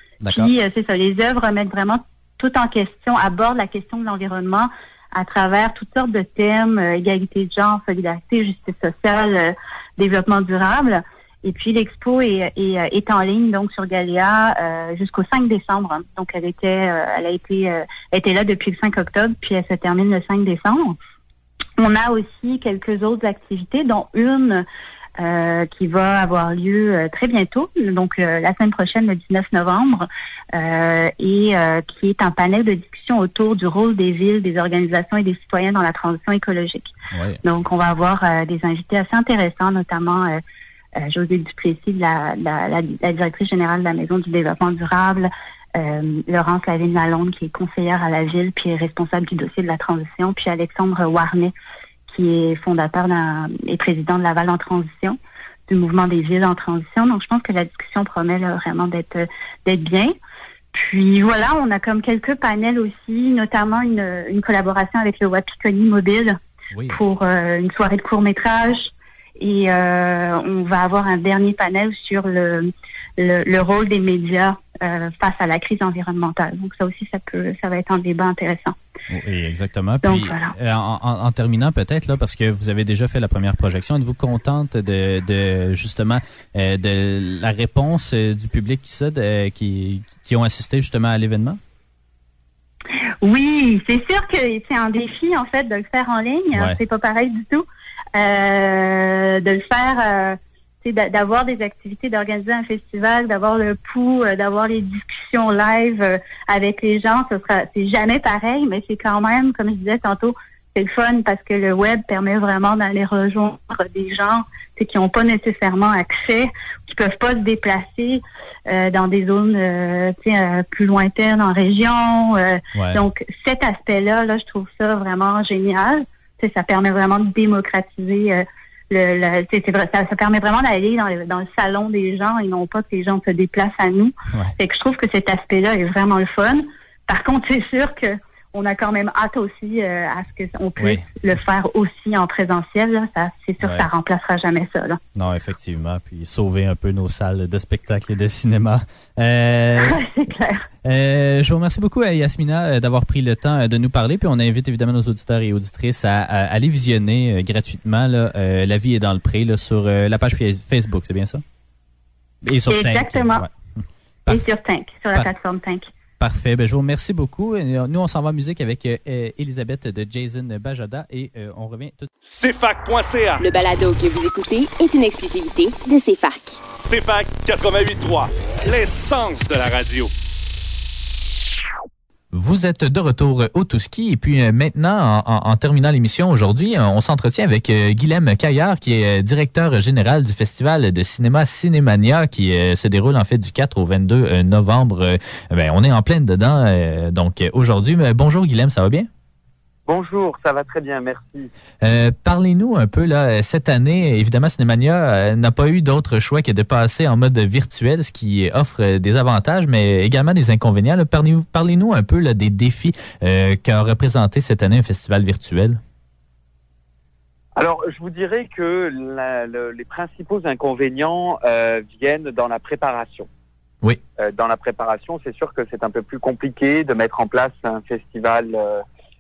Puis, euh, c'est ça, les œuvres remettent vraiment tout en question, abordent la question de l'environnement à travers toutes sortes de thèmes, euh, égalité de genre, solidarité, justice sociale, euh, développement durable. Et puis l'expo est, est, euh, est en ligne donc sur Galéa euh, jusqu'au 5 décembre. Donc elle était elle a été euh, était là depuis le 5 octobre puis elle se termine le 5 décembre. On a aussi quelques autres activités dont une qui va avoir lieu très bientôt, donc la semaine prochaine, le 19 novembre, et qui est un panel de autour du rôle des villes, des organisations et des citoyens dans la transition écologique. Ouais. Donc, on va avoir euh, des invités assez intéressants, notamment euh, euh, José Duplessis, la, la, la, la directrice générale de la Maison du développement durable, euh, Laurence Lavigne-Lalonde, qui est conseillère à la ville, puis est responsable du dossier de la transition, puis Alexandre Warnet, qui est fondateur et président de Laval en transition, du mouvement des villes en transition. Donc, je pense que la discussion promet là, vraiment d'être d'être bien. Puis voilà, on a comme quelques panels aussi, notamment une, une collaboration avec le Wapikoni Mobile Oui. pour euh, une soirée de court métrage. Et euh, on va avoir un dernier panel sur le, le, le rôle des médias euh, face à la crise environnementale. Donc ça aussi, ça peut, ça va être un débat intéressant. Oui, exactement. Donc, Puis, voilà. euh, en, en- en terminant peut-être là, parce que vous avez déjà fait la première projection, êtes-vous contente de, de justement euh, de la réponse du public qui ça, de- qui, qui ont assisté justement à l'événement? Oui, c'est sûr que c'est un défi en fait de le faire en ligne. Ouais. C'est pas pareil du tout. Euh, de le faire, d'avoir des activités, d'organiser un festival, d'avoir le pouls, euh, d'avoir les discussions live euh, avec les gens, ce sera, c'est jamais pareil, mais c'est quand même, comme je disais tantôt, c'est le fun parce que le web permet vraiment d'aller rejoindre des gens qui n'ont pas nécessairement accès, qui peuvent pas se déplacer euh, dans des zones euh, euh, plus lointaines en région. euh, Ouais. donc, cet aspect-là, là, je trouve ça vraiment génial. Ça permet vraiment de démocratiser euh, le, le- c'est ça, ça permet vraiment d'aller dans le, dans le salon des gens et non pas que les gens se déplacent à nous. Ouais. Fait que je trouve que cet aspect-là est vraiment le fun. Par contre, c'est sûr que on a quand même hâte aussi euh, à ce qu'on puisse Oui. le faire aussi en présentiel. Là. Ça, c'est sûr que ça remplacera jamais ça. Là. Non, effectivement. Puis sauver un peu nos salles de spectacle et de cinéma. Euh, c'est clair. Euh, je vous remercie beaucoup, Yasmina, d'avoir pris le temps de nous parler. Puis on invite évidemment nos auditeurs et auditrices à, à aller visionner gratuitement là, La vie est dans le pré là, sur la page Fa- Facebook, c'est bien ça? Et sur Tank. Exactement. Ouais. Et sur Tank, sur la Par- plateforme Tank. Parfait. Ben, je vous remercie beaucoup. Euh, Nous, on s'en va en musique avec euh, euh, Elisabeth de Jason Bajada et euh, on revient tout CFAC.ca. Le balado que vous écoutez est une exclusivité de CFAC. CFAC 88.3. L'essence de la radio. Vous êtes de retour au Touski et puis euh, maintenant, en, terminant l'émission aujourd'hui, euh, on s'entretient avec euh, Guilhem Caillard, qui est directeur général du festival de cinéma Cinémania, qui se déroule en fait du 4 au 22 euh, novembre. Ben, on est en pleine dedans, donc aujourd'hui. Bonjour Guilhem, ça va bien? Bonjour, ça va très bien, merci. Euh, Parlez-nous un peu, là, euh, cette année, évidemment, Cinémania euh, n'a pas eu d'autre choix que de passer en mode virtuel, ce qui offre des avantages, mais également des inconvénients. Parlez-nous un peu là, des défis euh, qu'a représenté cette année un festival virtuel. Alors, je vous dirais que la- le- les principaux inconvénients viennent dans la préparation. Oui. Dans la préparation, c'est sûr que c'est un peu plus compliqué de mettre en place un festival